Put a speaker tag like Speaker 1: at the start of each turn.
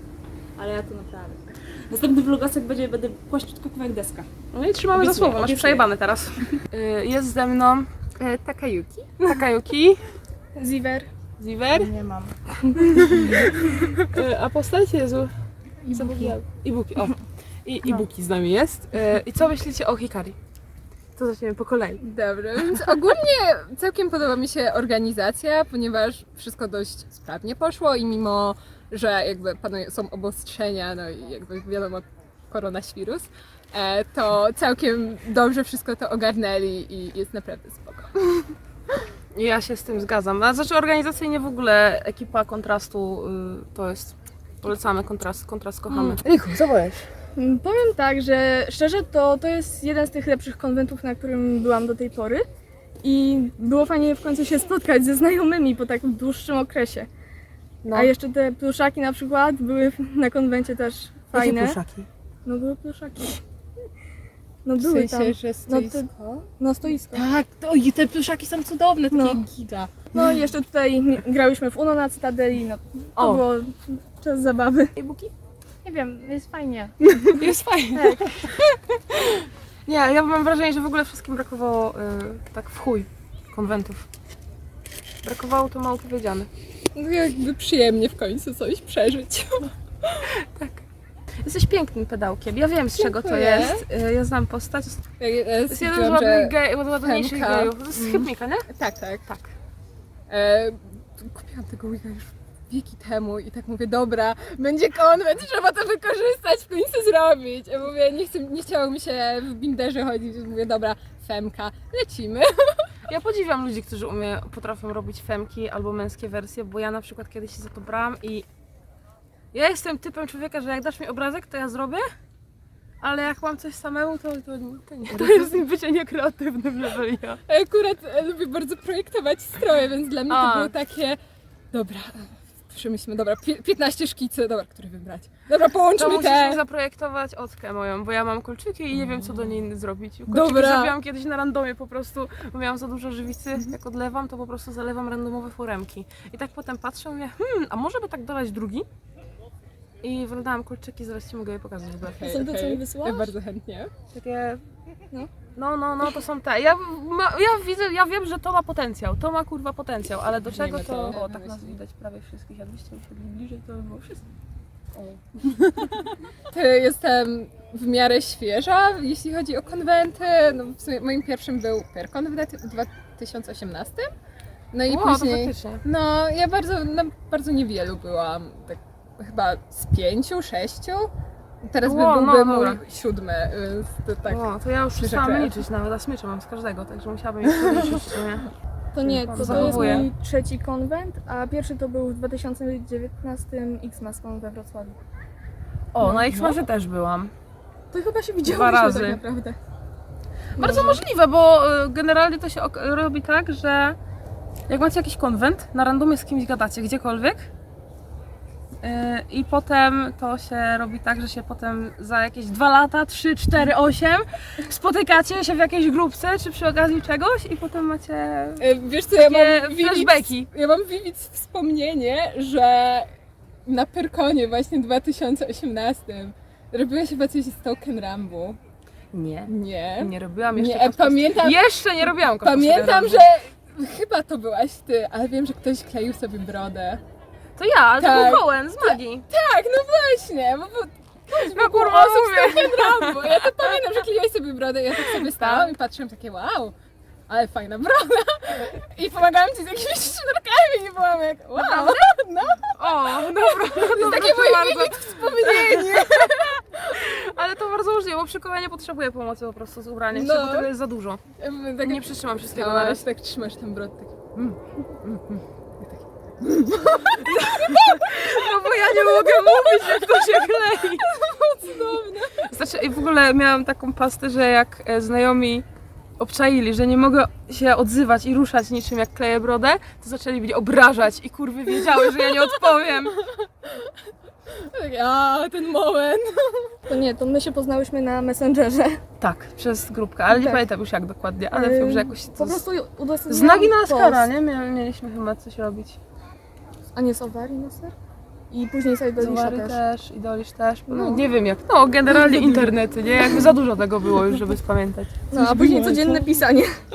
Speaker 1: ale ja to naprawdę. Następny vlogasek będzie, będę płaściutka jak deska.
Speaker 2: No i trzymamy za
Speaker 1: Obiecuję,
Speaker 2: słowo, masz
Speaker 1: obiecuję.
Speaker 2: przejebane teraz. Y, Jest ze mną
Speaker 3: E, Takayuki.
Speaker 2: Takayuki,
Speaker 3: Ziver.
Speaker 2: Ziver,
Speaker 1: Nie mam.
Speaker 2: y, a postać Jezu. Zapomniałam. Ibuki, o. I Ibuki z nami jest. Y, I co myślicie o Hikari? To zaczniemy po kolei.
Speaker 3: Dobrze, więc ogólnie całkiem podoba mi się organizacja, ponieważ wszystko dość sprawnie poszło i mimo, że jakby panują, są obostrzenia, no i jakby wiadomo, koronavirus, e, to całkiem dobrze wszystko to ogarnęli i jest naprawdę spoko.
Speaker 2: Ja się z tym zgadzam. A znaczy organizacyjnie w ogóle ekipa kontrastu y, to jest. Polecamy kontrast, kontrast kochamy. Richu, co powiesz?
Speaker 4: Mm, Powiem tak, że szczerze to, to jest jeden z tych lepszych konwentów, na którym byłam do tej pory. I było fajnie w końcu się spotkać ze znajomymi po takim dłuższym okresie.
Speaker 2: No.
Speaker 4: A jeszcze te pluszaki na przykład były na konwencie też fajne.
Speaker 2: pluszaki?
Speaker 4: No były pluszaki. No były tam.
Speaker 3: że
Speaker 4: No to- No stoisko.
Speaker 3: Tak, to, i te pluszaki są cudowne, takie
Speaker 4: No.
Speaker 3: giga.
Speaker 4: No i jeszcze tutaj grałyśmy w Uno na Cytadeli, no to
Speaker 2: O.
Speaker 4: było czas zabawy.
Speaker 3: Nie wiem, jest fajnie.
Speaker 2: Jest fajnie. Nie, ja mam wrażenie, że w ogóle wszystkim brakowało y, tak w chuj konwentów. Brakowało to mało powiedziane.
Speaker 3: No jakby przyjemnie w końcu coś przeżyć.
Speaker 2: Jesteś pięknym pedałkiem. Ja wiem z czego to
Speaker 3: Dziękuję.
Speaker 2: jest. Y, Ja znam postać. To jest jeden z
Speaker 3: Stwierdziłam,
Speaker 2: ładnych
Speaker 3: że...
Speaker 2: gej, ładniejszych gejów. To jest z Hypnika, nie?
Speaker 3: Tak, tak.
Speaker 2: Tak.
Speaker 3: E, kupiłam tego wiga już wieki temu i tak mówię, dobra, będzie konwent, trzeba to wykorzystać, w końcu zrobić. Ja mówię, nie, chcę, nie chciało mi się w binderze chodzić, więc mówię, dobra, femka, lecimy.
Speaker 2: Ja podziwiam ludzi, którzy umie, potrafią robić femki albo męskie wersje, bo ja na przykład kiedyś się za to brałam i Ja jestem typem człowieka, że jak dasz mi obrazek, to ja zrobię, ale jak mam coś samemu, to, to, to nie. To jest bycie niekreatywnym, jeżeli ja.
Speaker 3: Ja akurat e, lubię bardzo projektować stroje, więc dla mnie to
Speaker 2: A.
Speaker 3: było takie, dobra, przemyślmy, dobra, pi- 15 szkicy, dobra, który wybrać? Dobra,
Speaker 2: To
Speaker 3: połączmy
Speaker 2: musisz
Speaker 3: te.
Speaker 2: mi zaprojektować otkę moją, bo ja mam kolczyki i nie wiem, co do niej zrobić. Kolczyki
Speaker 3: Dobra.
Speaker 2: zrobiłam kiedyś na randomie po prostu, bo miałam za dużo żywicy, jak odlewam, to po prostu zalewam randomowe foremki. I tak potem patrzę i mówię, hmm, a może by tak dolać drugi? I wydałam kolczyki, zaraz Ci mogę je pokazać. w ogóle.
Speaker 4: Są te, co mi wysyłasz?
Speaker 3: Ja bardzo chętnie.
Speaker 2: Takie...
Speaker 4: No.
Speaker 2: No, no, no, to są te. Ja, ma, ja widzę, ja wiem, że to ma potencjał. To ma kurwa potencjał, ale do czego to.
Speaker 3: to.
Speaker 2: O, tak nas widać prawie wszystkich. Jakbyście usiedli bliżej, to by było wszystko. O.
Speaker 3: Ty, jestem w miarę świeża, jeśli chodzi o konwenty. No, w sumie moim pierwszym był Perkon w 2018. No i
Speaker 2: Wow, to
Speaker 3: później.
Speaker 2: faktycznie.
Speaker 3: No, ja bardzo, na bardzo niewielu byłam. Tak chyba z pięciu, sześciu. Teraz by
Speaker 2: Wow, no,
Speaker 3: byłby
Speaker 2: dobra.
Speaker 3: mój siódmy, więc to tak.
Speaker 2: O, to ja już
Speaker 3: Świeże
Speaker 2: przestałam liczyć nawet, a smycze mam z każdego, także musiałabym je policzyć w sumie.
Speaker 4: To nie, to, to jest
Speaker 2: Zachowuję.
Speaker 4: mój trzeci konwent, a pierwszy to był w 2019 X-Maską we Wrocławiu.
Speaker 2: O, na X-Marze też byłam.
Speaker 4: To chyba się widziałyśmy
Speaker 2: Dwa razy.
Speaker 4: tak naprawdę.
Speaker 2: Bardzo możliwe, bo y, generalnie to się ok- robi tak, że jak macie jakiś konwent, na randomie z kimś gadacie gdziekolwiek i potem to się robi tak, że się potem za jakieś 2 lata, 3, 4, 8 spotykacie się w jakiejś grupce czy przy okazji czegoś i potem macie
Speaker 3: E, Wiesz co, ja mam wiwic,
Speaker 2: flashbacki.
Speaker 3: ja mam wiwic wspomnienie, że na Perkonie właśnie 2018 robiła się coś z Token Rambu.
Speaker 2: Nie,
Speaker 3: Nie.
Speaker 2: nie robiłam jeszcze
Speaker 3: Nie, pamiętam,
Speaker 2: Jeszcze nie robiłam
Speaker 3: pamiętam,
Speaker 2: Rambo.
Speaker 3: że chyba to byłaś ty, ale wiem, że ktoś kleił sobie brodę.
Speaker 2: To ja, ale to
Speaker 3: Tak.
Speaker 2: był Cohen z magii.
Speaker 3: Tak, no właśnie, bo, bo
Speaker 2: No kurwa, mówię.
Speaker 3: Rambu. Ja to pamiętam, że kleiłaś sobie brodę, ja tak sobie stałam i patrzyłam takie wow, ale fajna broda. I pomagałam ci z jakimiś sznurkami i byłam jak wow, no.
Speaker 2: O, dobra,
Speaker 3: To
Speaker 2: dobra,
Speaker 3: takie
Speaker 2: to
Speaker 3: moje
Speaker 2: bardzo.
Speaker 3: wspomnienie.
Speaker 2: Ale to bardzo możliwe, bo przy Cohenie nie potrzebuję pomocy po prostu z ubraniem
Speaker 3: No.
Speaker 2: bo tego jest za dużo.
Speaker 3: Tak
Speaker 2: Nie przytrzymam wszystkiego na
Speaker 3: Stałaś,
Speaker 2: raz.
Speaker 3: tak trzymasz ten brod, tak.
Speaker 2: No bo ja nie mogę mówić, jak to się klei. Cudowne. Znaczy, i w ogóle miałam taką pastę, że jak e, znajomi obczaili, że nie mogę się odzywać i ruszać niczym jak kleję brodę, to zaczęli mnie obrażać i kurwy wiedziały, że ja nie odpowiem.
Speaker 3: a ten moment.
Speaker 4: To nie, to my się poznałyśmy na Messengerze.
Speaker 2: Tak, przez grupkę, ale nie
Speaker 4: Tak.
Speaker 2: pamiętam już jak dokładnie, ale wiem, że jakoś to
Speaker 4: Po prostu udostępniłam
Speaker 2: Znaki na
Speaker 4: post.
Speaker 2: Laskara, nie? Mia- Mieliśmy chyba coś robić.
Speaker 4: A nie z Owarii na ser? I później sobie Dolisza
Speaker 2: Zowary
Speaker 4: też.
Speaker 2: też, Idolisz też. No,
Speaker 4: No.
Speaker 2: nie wiem jak. No, generalnie internety, nie? Jakby za dużo tego było już, żeby spamiętać.
Speaker 4: No, a później codzienne pisanie.